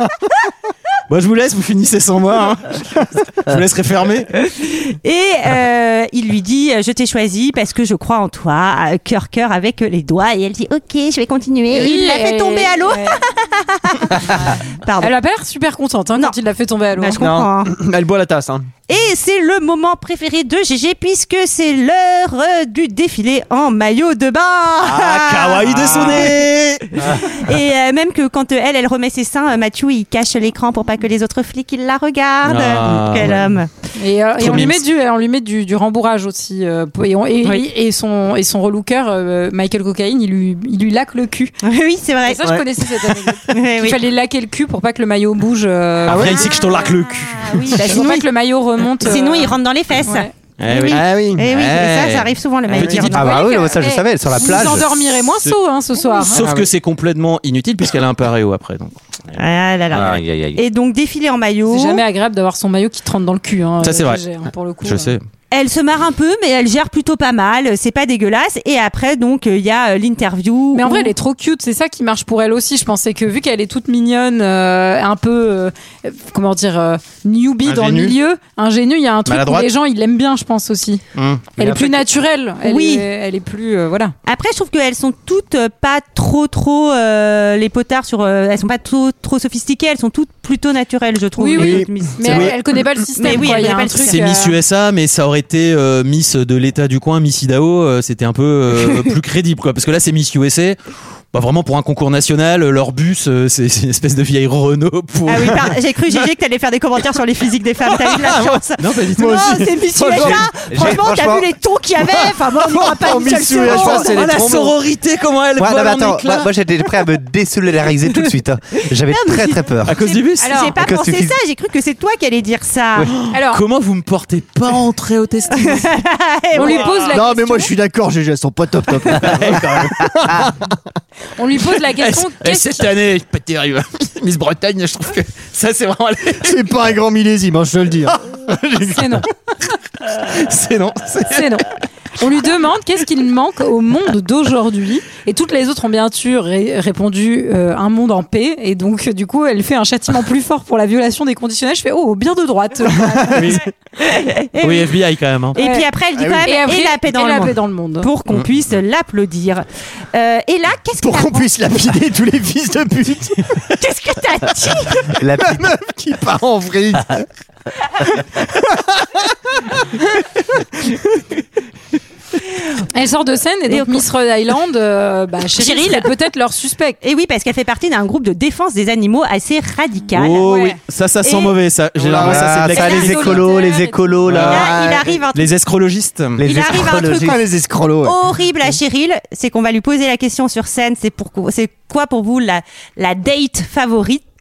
Bah, je vous laisse, vous finissez sans moi. hein. je vous laisserai fermer. Et euh, il lui dit euh, Je t'ai choisi parce que je crois en toi, euh, cœur cœur avec les doigts. Et elle dit Ok, je vais continuer. Et il l'a fait tomber à l'eau. euh, Pardon. Elle a pas l'air super contente hein, quand il l'a fait tomber à l'eau. je comprends. Elle boit la tasse. Hein. Et c'est le moment préféré de GG puisque c'est l'heure euh, du défilé en maillot de bain. Ah, kawaii Desune Et euh, même que quand euh, elle, elle remet ses seins, euh, Mathieu, il cache l'écran pour pas que les autres flics ils la regardent. Ah, Quel ouais. homme. Et, euh, et Trop on, lui mimes. met du, on lui met du, du rembourrage aussi. euh, et, on- et- Oui. et son, et son relooker, euh, Michael Cocaine, il lui, il lui laque le cul. Oui, c'est vrai. Et ça, je Ouais. connaissais cette anecdote. Il Eh oui. fallait laquer le cul pour pas que le maillot bouge. euh, Ah, viens ici que je te laque le cul. Ah oui, bah, Pour sinon, pas il- que le maillot remonte. euh. sinon, il rentre dans les fesses. Eh oui. Ah Eh oui, et ça, ça arrive souvent, le maillot. Petite- Ah bah oui, non, Eh, ça je savais, sur la Eh, vous plage. Vous endormirez moins Ce- saut hein, ce soir. Sauf que c'est complètement inutile puisqu'elle a un paréo après. Donc. Ah là là. Aïe, aïe, aïe. Et donc, défilé en maillot. C'est jamais agréable d'avoir son maillot qui te rentre dans le cul. hein, Ça, c'est euh, vrai. j'ai, hein, pour le coup, Je euh. sais. Elle se marre un peu, mais elle gère plutôt pas mal. C'est pas dégueulasse. Et après, donc, il y a euh, l'interview. Mais en où- vrai, elle est trop cute. C'est ça qui marche pour elle aussi. Je pensais que vu qu'elle est toute mignonne, euh, un peu, euh, comment dire, euh, newbie dans le Ingénue. milieu, ingénue, il y a un truc où Maladroite. les gens, ils l'aiment bien, je pense aussi. Hum. Elle est plus naturelle. Elle Oui. Est, elle est plus, euh, voilà. Après, je trouve qu'elles sont toutes euh, pas trop, trop euh, les potards sur. euh, elles sont pas trop, trop sophistiquées. Elles sont toutes plutôt naturelles, je trouve. Oui, les oui. autres Miss. Mais elle, elle connaît pas le système. Mais oui, quoi. elle Il y a connaît un pas le truc, C'est euh, Miss USA, mais ça aurait été euh, Miss de l'État du coin, Miss Idaho, euh, c'était un peu euh, plus crédible, quoi. Parce que là, c'est Miss USA. Bah, vraiment pour un concours national, euh, leur bus, euh, c'est c'est une espèce de vieille Renault pour. Ah oui, bah, par- j'ai cru, Gégé, que t'allais faire des commentaires sur les physiques des femmes. T'as eu de la chance. Non, pas du tout. Non, Ah, Moi aussi. c'est Miss USA. Franchement, j'ai- Franchement, t'as franchement- vu les tons qu'il y avait. Enfin, moi, on n'aura pas une seule seconde. Oh, la sororité, comment elle Ouais, vole non, mais en attends, bah, éclats. moi, moi, j'étais prêt à me désolidariser tout de suite. hein. J'avais Non, mais très c'est- très peur. À cause du bus Alors, j'ai pas pensé ça, j'ai cru que c'est toi qui allais dire ça. Alors, Comment vous me portez pas entrée au testing Eh, on lui pose la Non, mais moi je suis d'accord, GG, elles sont pas top top. Bah, On lui pose la question. Et qu'est-ce cette année, pas terrible. Miss Bretagne, je trouve que ça, c'est vraiment. c'est pas un grand millésime, hein, je te le dis. hein. C'est non. C'est non. C'est non. On lui demande qu'est-ce qu'il manque au monde d'aujourd'hui. Et toutes les autres ont bien sûr ré- répondu euh, un monde en paix. Et donc, euh, du coup, elle fait un châtiment plus fort pour la violation des conditionnels. Je fais, oh, bien de Ah droite. Oui. oui, FBI quand même. hein. Et puis après, elle dit quand même, et, après, la paix dans, et le, la monde. paix dans le monde. Pour Mm. qu'on puisse l'applaudir. Euh, et là, qu'est-ce que Pour t'as- qu'on puisse lapider tous les fils de pute. qu'est-ce que t'as dit La meuf qui part en vrille. Ah, Elle sort de scène et Et donc au- Miss Rhode Island, euh, bah, Cheryl, Cheryl. c'est peut-être leur suspect. Et Eh oui, parce qu'elle fait partie d'un groupe de défense des animaux assez radical. Oh oui, ça, ça sent Et- mauvais, ça. Ah, Généralement, ça, c'est de la ça, crise. les écolos, les écolos là. il arrive un truc- Ah, Les escrologistes. Il arrive un truc Oh. Ah, les escrolos. horrible à Cheryl, c'est qu'on va lui poser la question sur scène, c'est pour c'est quoi pour vous la la date favorite